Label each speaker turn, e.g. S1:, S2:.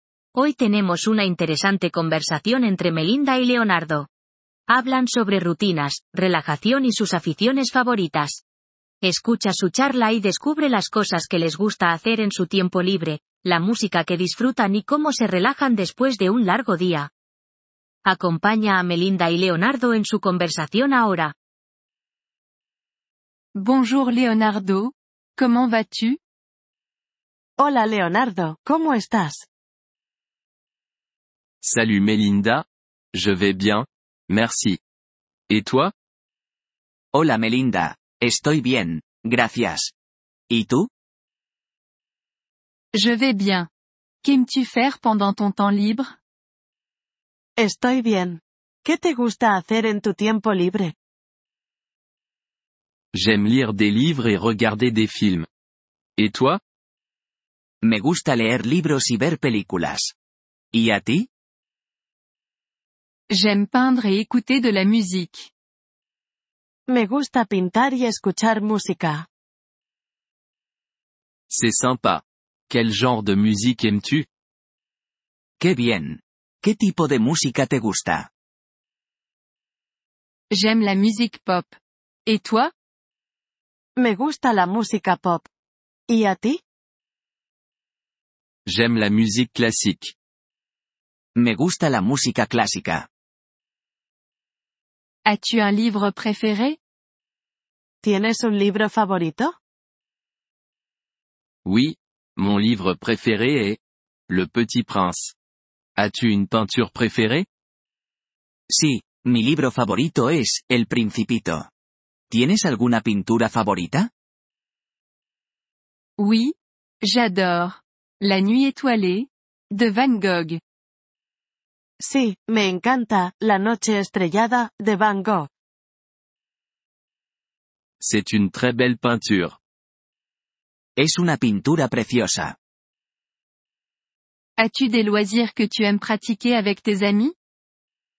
S1: Hoy tenemos una interesante conversación entre Melinda y Leonardo. Hablan sobre rutinas, relajación y sus aficiones favoritas. Escucha su charla y descubre las cosas que les gusta hacer en su tiempo libre, la música que disfrutan y cómo se relajan después de un largo día. Acompaña a Melinda y Leonardo en su conversación ahora.
S2: Bonjour Leonardo, comment vas-tu?
S3: Hola Leonardo, ¿cómo estás?
S4: Salut Melinda. Je vais bien. Merci. Et toi?
S5: Hola Melinda. Estoy bien. Gracias. ¿Y tú?
S2: Je vais bien. Qu'aimes-tu faire pendant ton temps libre?
S3: Estoy bien. ¿Qué te gusta hacer en tu tiempo libre?
S4: J'aime lire des livres et regarder des films. Et toi?
S5: Me gusta leer libros y ver películas. ¿Y a ti?
S2: J'aime peindre et écouter de la musique.
S3: Me gusta pintar y escuchar música.
S4: C'est sympa. Quel genre de musique aimes-tu?
S5: Qué bien. ¿Qué tipo de música te gusta?
S2: J'aime la musique pop. Et toi?
S3: Me gusta la música pop. ¿Y a ti?
S4: J'aime la musique classique.
S5: Me gusta la música clásica.
S2: As-tu un livre préféré?
S3: ¿Tienes un libro favorito?
S4: Oui, mon livre préféré est Le Petit Prince. As-tu une peinture préférée?
S5: Sí, mi libro favorito es El Principito. ¿Tienes alguna pintura favorita?
S2: Oui, j'adore. La nuit étoilée, de Van Gogh.
S3: Sí, me encanta, La noche estrellada, de Van Gogh.
S4: C'est une très belle peinture.
S5: Es una pintura preciosa.
S2: As-tu des loisirs que tu aimes pratiquer avec tes amis?